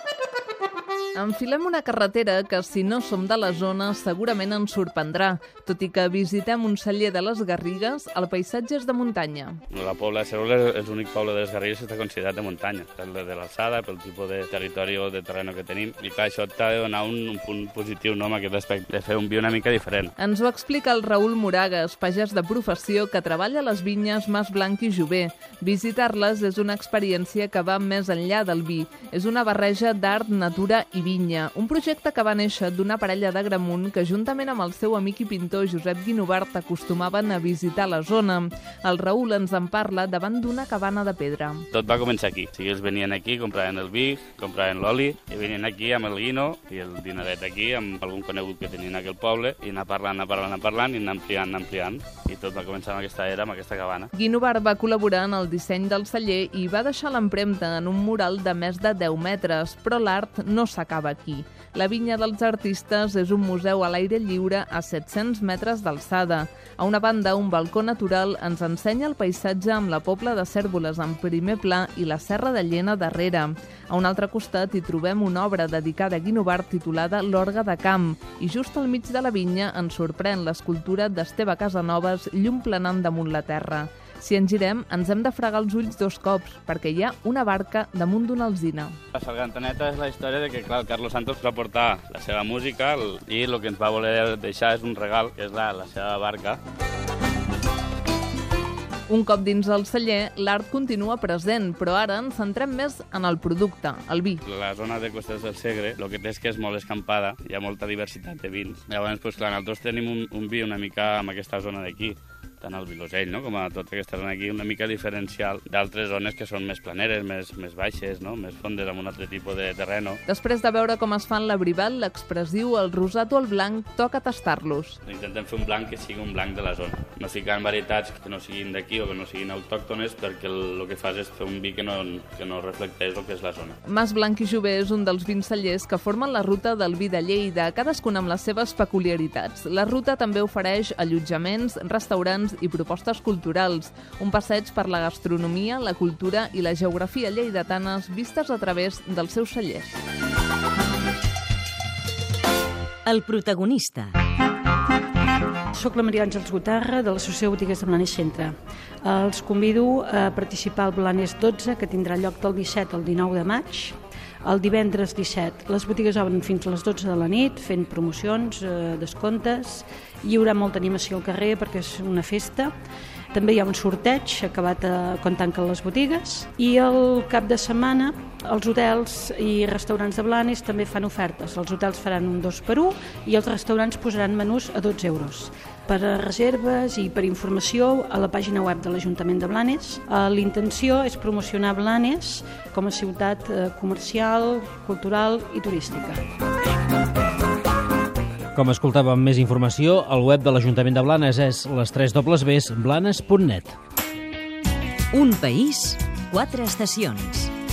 Enfilem una carretera que, si no som de la zona, segurament ens sorprendrà. Tot i que visitem un celler de les Garrigues, el paisatge és de muntanya. La Pobla de Cerula és l'únic poble de les Garrigues que està considerat de muntanya, pel de l'alçada, pel tipus de territori o de terreno que tenim. I clar, això t'ha de donar un, un punt positiu no, amb aquest aspecte, de fer un vi una mica diferent. Ens ho explica el Raül Moragas, pagès de professió que treballa a les vinyes Mas Blanc i Jové. Visitar-les és una experiència que va més enllà del vi. És una barreja d'art, natura i vinya, un projecte que va néixer d'una parella de Gramunt que juntament amb el seu amic i pintor Josep Guinovart acostumaven a visitar la zona. El Raül ens en parla davant d'una cabana de pedra. Tot va començar aquí. O sigui, ells venien aquí, compraven el vi, compraven l'oli, i venien aquí amb el guino i el dinaret aquí, amb algun conegut que tenien aquell poble, i anar parlant, anar parlant, anar parlant, i anar ampliant, anar ampliant. I tot va començar amb aquesta era, amb aquesta cabana. Guinovart va col·laborar en el disseny del celler i va deixar l'empremta en un mural de més de 10 metres, però l'art no s'acaba aquí. La vinya dels artistes és un museu a l'aire lliure a 700 metres d'alçada. A una banda, un balcó natural ens ensenya el paisatge amb la pobla de Cèrvoles en primer pla i la serra de Llena darrere. A un altre costat hi trobem una obra dedicada a Guinovart titulada L'Orga de Camp i just al mig de la vinya ens sorprèn l'escultura d'Esteve Casanovas llum planant damunt la terra. Si ens girem, ens hem de fregar els ulls dos cops, perquè hi ha una barca damunt d'una alzina. La sargantaneta és la història de que, clar, el Carlos Santos va portar la seva música i el que ens va voler deixar és un regal, que és la, la seva barca. Un cop dins el celler, l'art continua present, però ara ens centrem més en el producte, el vi. La zona de Costes del Segre, el que té és que és molt escampada, hi ha molta diversitat de vins. Llavors, doncs, clar, nosaltres tenim un, un vi una mica amb aquesta zona d'aquí, tant al Vilosell no? com a tota aquesta zona aquí, una mica diferencial d'altres zones que són més planeres, més, més baixes, no? més fondes, amb un altre tipus de terreno. Després de veure com es fan l'abrival, l'expressiu, el rosat o el blanc, toca tastar-los. Intentem fer un blanc que sigui un blanc de la zona. No ficant varietats que no siguin d'aquí o que no siguin autòctones perquè el, el que fas és fer un vi que no, que no reflecteix el que és la zona. Mas Blanc i Jové és un dels vins cellers que formen la ruta del vi de Lleida, cadascun amb les seves peculiaritats. La ruta també ofereix allotjaments, restaurants i propostes culturals, un passeig per la gastronomia, la cultura i la geografia lleidatanes vistes a través dels seus cellers. El protagonista. Soc la Maria Àngels Gutarra de l'Associació de Botigues de Blanes Centre. Els convido a participar al Blanes 12, que tindrà lloc del 17 al 19 de maig. El divendres 17 les botigues obren fins a les 12 de la nit fent promocions, eh, descomptes, hi haurà molta animació al carrer perquè és una festa. També hi ha un sorteig acabat a, quan tanquen les botigues i el cap de setmana els hotels i restaurants de Blanes també fan ofertes. Els hotels faran un 2 per 1 i els restaurants posaran menús a 12 euros. Per a reserves i per informació a la pàgina web de l'Ajuntament de Blanes. L'intenció és promocionar Blanes com a ciutat eh, comercial, cultural i turística. Com escoltàvem més informació, el web de l'Ajuntament de Blanes és les 3 dobles Bs blanes.net. Un país, quatre estacions.